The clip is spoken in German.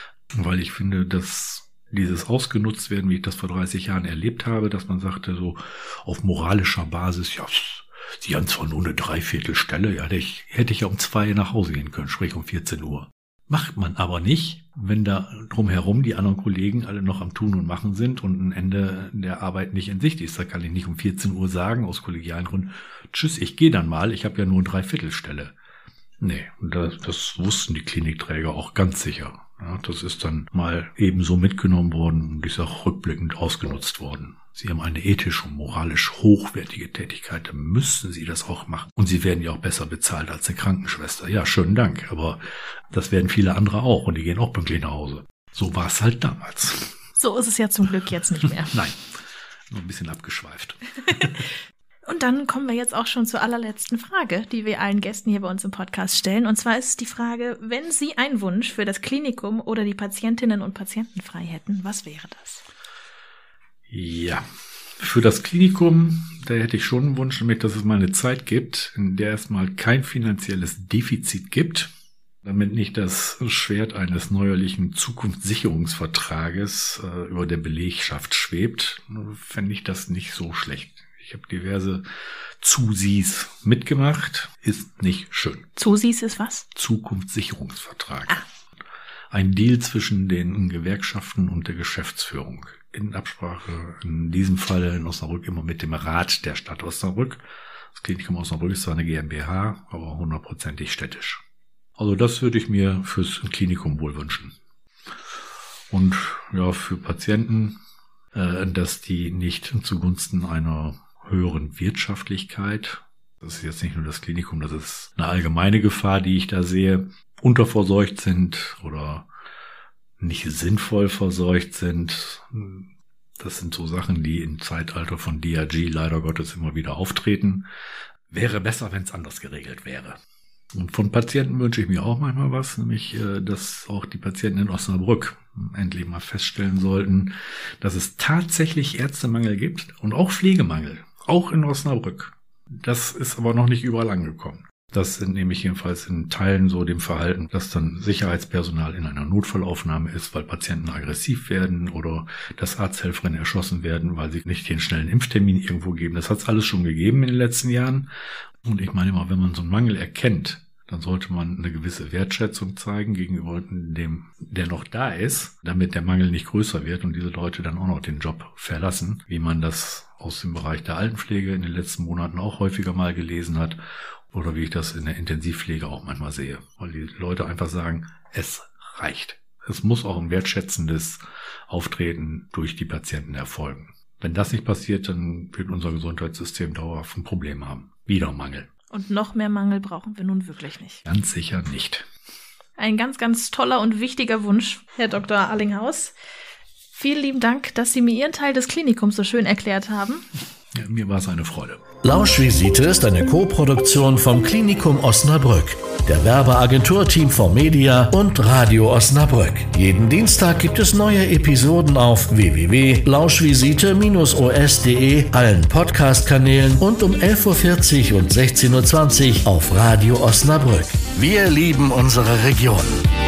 weil ich finde, dass dieses ausgenutzt werden, wie ich das vor 30 Jahren erlebt habe, dass man sagte, so auf moralischer Basis, ja, Sie haben zwar nur eine Dreiviertelstelle, ja, ich, hätte ich ja um zwei nach Hause gehen können, sprich um 14 Uhr. Macht man aber nicht, wenn da drumherum die anderen Kollegen alle noch am Tun und Machen sind und ein Ende der Arbeit nicht in Sicht ist. Da kann ich nicht um 14 Uhr sagen, aus kollegialen Gründen, tschüss, ich gehe dann mal, ich habe ja nur eine Dreiviertelstelle. Nee, das, das wussten die Klinikträger auch ganz sicher. Ja, das ist dann mal ebenso mitgenommen worden und ist auch rückblickend ausgenutzt worden. Sie haben eine ethisch und moralisch hochwertige Tätigkeit, dann müssen Sie das auch machen. Und Sie werden ja auch besser bezahlt als eine Krankenschwester. Ja, schönen Dank, aber das werden viele andere auch und die gehen auch pünktlich nach Hause. So war es halt damals. So ist es ja zum Glück jetzt nicht mehr. Nein, nur ein bisschen abgeschweift. Und dann kommen wir jetzt auch schon zur allerletzten Frage, die wir allen Gästen hier bei uns im Podcast stellen. Und zwar ist die Frage, wenn Sie einen Wunsch für das Klinikum oder die Patientinnen und Patienten frei hätten, was wäre das? Ja, für das Klinikum, da hätte ich schon einen Wunsch, nämlich, dass es mal eine Zeit gibt, in der es mal kein finanzielles Defizit gibt, damit nicht das Schwert eines neuerlichen Zukunftssicherungsvertrages äh, über der Belegschaft schwebt, fände ich das nicht so schlecht. Ich habe diverse Zusis mitgemacht. Ist nicht schön. Zusis ist was? Zukunftssicherungsvertrag. Ah. Ein Deal zwischen den Gewerkschaften und der Geschäftsführung. In Absprache, in diesem Fall in Osnabrück immer mit dem Rat der Stadt Osnabrück. Das Klinikum Osnabrück ist zwar eine GmbH, aber hundertprozentig städtisch. Also das würde ich mir fürs Klinikum wohl wünschen. Und ja, für Patienten, äh, dass die nicht zugunsten einer höheren Wirtschaftlichkeit. Das ist jetzt nicht nur das Klinikum, das ist eine allgemeine Gefahr, die ich da sehe, unterversorgt sind oder nicht sinnvoll verseucht sind. Das sind so Sachen, die im Zeitalter von DRG leider Gottes immer wieder auftreten. Wäre besser, wenn es anders geregelt wäre. Und von Patienten wünsche ich mir auch manchmal was, nämlich, äh, dass auch die Patienten in Osnabrück endlich mal feststellen sollten, dass es tatsächlich Ärztemangel gibt und auch Pflegemangel. Auch in Osnabrück. Das ist aber noch nicht überall angekommen. Das sind nämlich jedenfalls in Teilen so dem Verhalten, dass dann Sicherheitspersonal in einer Notfallaufnahme ist, weil Patienten aggressiv werden oder dass Arzthelferinnen erschossen werden, weil sie nicht den schnellen Impftermin irgendwo geben. Das hat es alles schon gegeben in den letzten Jahren. Und ich meine immer, wenn man so einen Mangel erkennt, dann sollte man eine gewisse Wertschätzung zeigen gegenüber dem, der noch da ist, damit der Mangel nicht größer wird und diese Leute dann auch noch den Job verlassen, wie man das aus dem Bereich der Altenpflege in den letzten Monaten auch häufiger mal gelesen hat oder wie ich das in der Intensivpflege auch manchmal sehe, weil die Leute einfach sagen, es reicht. Es muss auch ein wertschätzendes Auftreten durch die Patienten erfolgen. Wenn das nicht passiert, dann wird unser Gesundheitssystem dauerhaft ein Problem haben. Wieder Mangel. Und noch mehr Mangel brauchen wir nun wirklich nicht. Ganz sicher nicht. Ein ganz, ganz toller und wichtiger Wunsch, Herr Dr. Allinghaus. Vielen lieben Dank, dass Sie mir Ihren Teil des Klinikums so schön erklärt haben. Ja, mir war es eine Freude. Lauschvisite ist eine Co-Produktion vom Klinikum Osnabrück, der Werbeagentur Team 4 Media und Radio Osnabrück. Jeden Dienstag gibt es neue Episoden auf www.lauschvisite-os.de, allen Podcast-Kanälen und um 11.40 Uhr und 16.20 Uhr auf Radio Osnabrück. Wir lieben unsere Region.